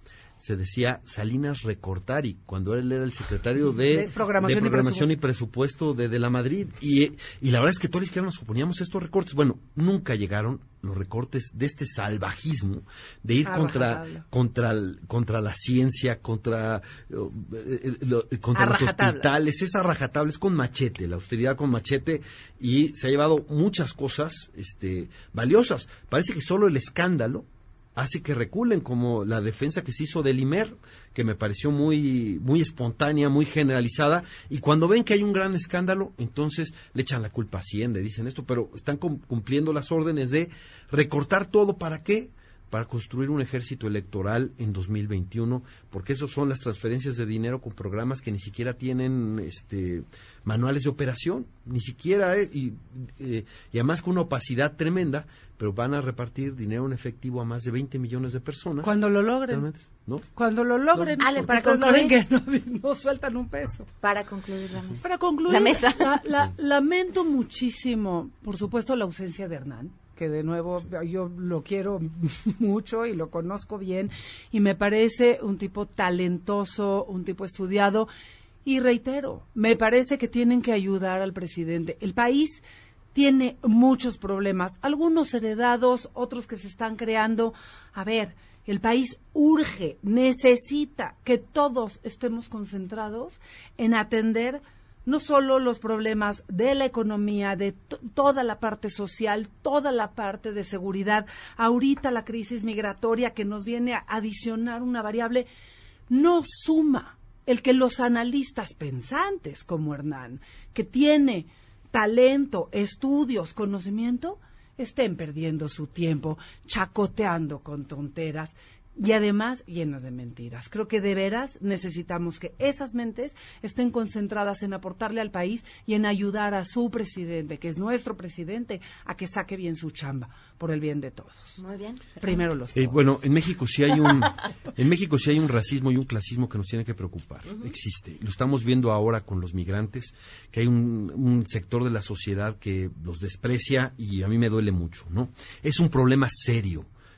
se decía Salinas recortar y cuando él era el secretario de, De programación y programación y presupuesto de, de la Madrid. Y, y la verdad es que toda la izquierda nos oponíamos a estos recortes. Bueno, nunca llegaron los recortes de este salvajismo de ir A contra rajatabla. contra el- contra la ciencia, contra eh, eh, lo- contra A los rajatabla. hospitales, es a rajatabla, es con machete, la austeridad con machete y se ha llevado muchas cosas este valiosas. Parece que solo el escándalo hace que reculen como la defensa que se hizo del IMER, que me pareció muy muy espontánea, muy generalizada y cuando ven que hay un gran escándalo, entonces le echan la culpa a Hacienda, dicen esto, pero están cum- cumpliendo las órdenes de recortar todo para qué? Para construir un ejército electoral en 2021, porque eso son las transferencias de dinero con programas que ni siquiera tienen este manuales de operación, ni siquiera, eh, y, eh, y además con una opacidad tremenda, pero van a repartir dinero en efectivo a más de 20 millones de personas. Cuando lo logren. Realmente, ¿no? Cuando lo logren. Ale, porque para no concluir. que no, no sueltan un peso. Para concluir la mesa. Para concluir, La mesa. la- la- lamento muchísimo, por supuesto, la ausencia de Hernán, que de nuevo yo lo quiero mucho y lo conozco bien, y me parece un tipo talentoso, un tipo estudiado, y reitero, me parece que tienen que ayudar al presidente. El país tiene muchos problemas, algunos heredados, otros que se están creando. A ver, el país urge, necesita que todos estemos concentrados en atender no solo los problemas de la economía, de to- toda la parte social, toda la parte de seguridad, ahorita la crisis migratoria que nos viene a adicionar una variable, no suma el que los analistas pensantes como Hernán, que tiene talento, estudios, conocimiento, estén perdiendo su tiempo chacoteando con tonteras y además llenas de mentiras. Creo que de veras necesitamos que esas mentes estén concentradas en aportarle al país y en ayudar a su presidente, que es nuestro presidente, a que saque bien su chamba por el bien de todos. Muy bien. Primero los Eh, bueno, en México sí hay un en México sí hay un racismo y un clasismo que nos tiene que preocupar. Existe. Lo estamos viendo ahora con los migrantes, que hay un, un sector de la sociedad que los desprecia y a mí me duele mucho, ¿no? Es un problema serio.